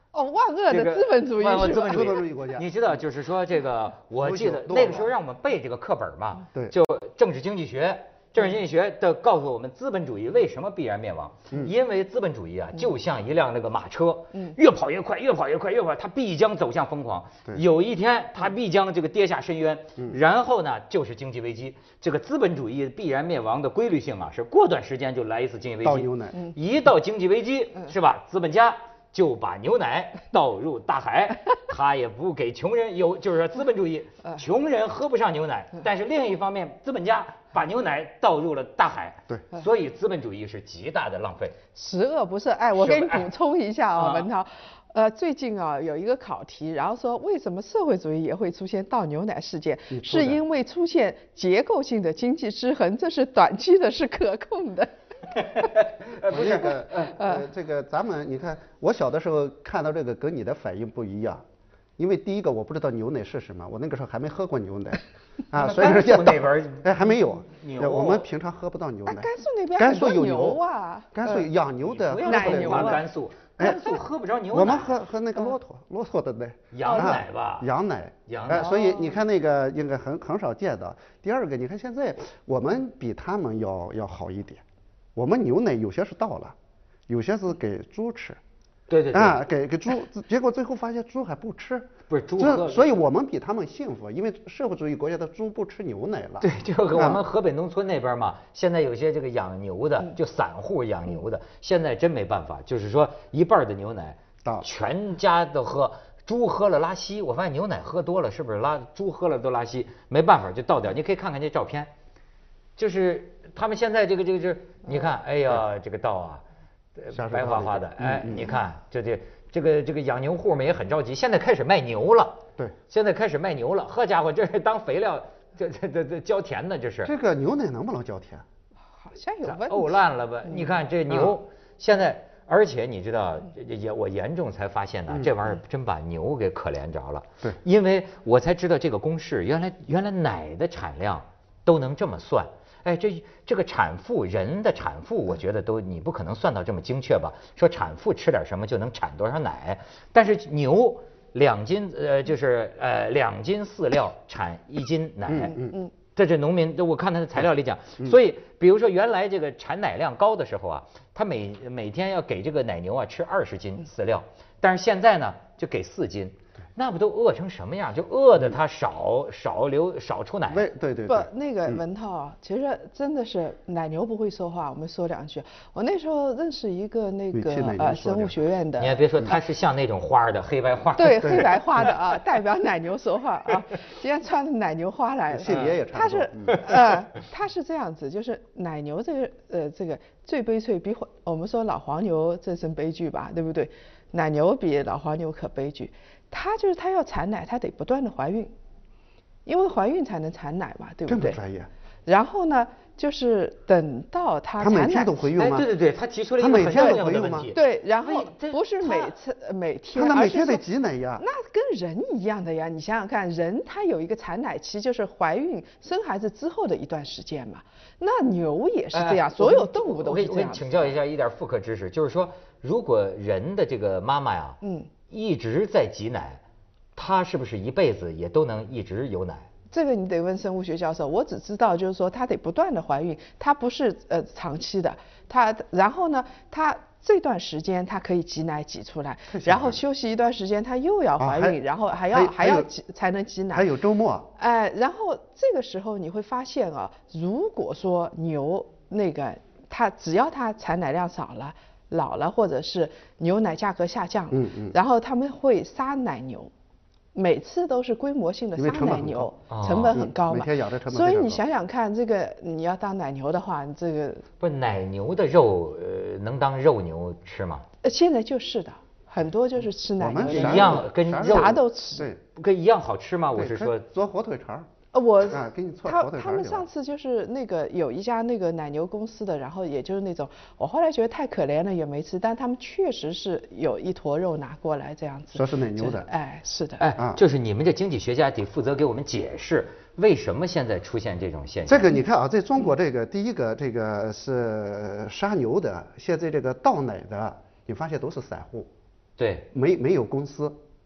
哦，万恶这的个资本主义万万是资吧本？资本主义国家你知道，就是说这个，我记得多久嗯那个时候让我们背这个课本嘛，对就政治经济学。政治经济学的告诉我们，资本主义为什么必然灭亡？嗯因为资本主义啊，就像一辆那个马车，越跑越快，越跑越快，越跑，它必将走向疯狂。对有一天，它嗯必将这个跌下深渊。然后呢，就是经济危机。这个资本主义必然灭亡的规律性啊，是过段时间就来一次经济危机。倒牛奶一到经济危机，嗯是吧？资本家就把牛奶倒入大海， 他也不给穷人有，就是说资本主义，嗯穷人喝不上牛奶。但是另一方面，资本家把牛奶倒入了大海，对，嗯所以资本主义是极大的浪费。十恶不赦。哎，我给你是吧补充一下啊啊，文涛，呃，最近啊有一个考题，然后说为什么社会主义也会出现倒牛奶事件你，说是的因为出现结构性的经济失衡，这是短期的，是可控的。嗯呃我这个呃，这个咱们你看，我小的时候看到这个跟你的反应不一样，因为第一个我不知道牛奶是什么，我那个时候还没喝过 牛奶，啊，所以说叫甘肃倒那边儿哎还没有，牛对我们平常喝不到牛啊奶。甘肃那边甘很肃多有牛啊甘肃养牛的不要喝奶不了说牛话啊甘肃，甘肃喝不着牛奶。嗯我们喝喝那个骆驼，骆驼的奶，羊啊奶吧羊奶，羊哦哎奶所以你看那个应该很很少见的。第二个，你看现在我们比他们要要好一点，我们牛奶有些是倒了，有些是给猪吃，对对对，啊，给给猪，结果最后发现猪还不吃，不是猪这喝所以我们比他们幸福，因为社会主义国家的猪不吃牛奶了。对，就跟我啊们河北农村那边嘛，现在有些这个养牛的，嗯就散户养牛的，现在真没办法，就是说一半儿的牛奶到，全家都喝，猪喝了拉稀，我发现牛奶喝多了是不是拉猪喝了都拉稀，没办法就倒掉。你可以看看这照片，就是他们现在这个这个这，你看，哎呀，这个倒啊，呃下水白道花里花的，嗯哎，嗯你看这这这个这个养牛户们也很着急，现在开始卖牛了。对现在开始卖牛了，好家伙，这是当肥料，这这这这浇田呢，这是。这个牛奶能不能交田？好哎像有咋啊问沤题。烂了嗯吧？你看这牛，现在，而且你知道，这这也我严重才发现呢，这玩意儿真把牛给可怜着了。嗯对因为我才知道这个公式，原来原来奶的产量都能这么算。哎，这这个产妇人的产妇，我觉得都你不可能算到这么精确吧？说产妇吃点什么就能产多少奶，但是牛两斤呃就是呃两斤饲料产一斤奶，嗯嗯，这是农民，这我看他的材料里讲，所以比如说原来这个产奶量高的时候啊，他每每天要给这个奶牛啊吃二十斤饲料，但是现在呢就给四斤，那不都饿成什么样？就饿得它少少流少出奶。喂，对对不对，，那个文涛啊，其实真的是奶牛不会说话，我们说两句。我那时候认识一个那你个替奶牛呃说生物两学院的，你还别说，它是像那种花儿的黑白花儿。对，黑白画的啊， 代表奶牛说话啊，今天穿着奶牛花来了。啊嗯性别也差他不多嗯是呃，他是这样子，就是奶牛这个呃这个最悲催，比黄我们说老黄牛这生悲剧吧，对不对？奶牛比老黄牛可悲剧，它就是它要产奶，它得不断的怀孕，因为怀孕才能产奶嘛，对这不么对？专业，然后呢，就是等到它他产每奶，天都回哎孕吗？对对对，他提出了一他个每很天重都要回的用问吗题。对，然后哎这不是他每次呃每天，他那而每是天得说挤奶啊呀那跟人一样的呀，你想想看，人他有一个产奶期，就是怀孕生孩子之后的一段时间嘛。那牛也是这样，哎所有动物我都给是你这样的。请教一下一点妇科知识，就是说，如果人的这个妈妈呀，嗯，一直在挤奶，她是不是一辈子也都能一直有奶？这个你得问生物学教授，我只知道就是说她得不断的怀孕，她不是呃长期的，她然后呢，她这段时间她可以挤奶挤出来，然后休息一段时间她又要啊怀还孕，然后还还要有还还要有挤才能挤奶。还有周末，哎，然后这个时候你会发现啊，如果说牛那个它只要它产奶量少了、老了，或者是牛奶价格下降了，嗯嗯然后他们会杀奶牛。每次都是规模性的因为杀成本奶很牛高啊，成本很嗯高每嘛天养的成，本所非以常你高想想看，这个你要当奶牛的话，你这个不，奶牛的肉呃能当肉牛吃吗？呃现在就是的，很多就是吃奶我牛们的，一啥样都跟啥肉啥都吃。对，跟一样好吃吗？我对是可以说，做火腿肠儿。呃，我啊给你做他火腿他肠们有上次就是那个有一家那个奶牛公司的，然后也就是那种，我后来觉得太可怜了，也没吃，但他们确实是有一坨肉拿过来这样子。说是奶牛的这哎，是的。哎啊，就是你们这经济学家得负责给我们解释，为什么现在出现这种现象？这个你看啊，在中国这个第一个这个是杀牛的，现在这个倒奶的，你发现都是散户，对，没没有公司，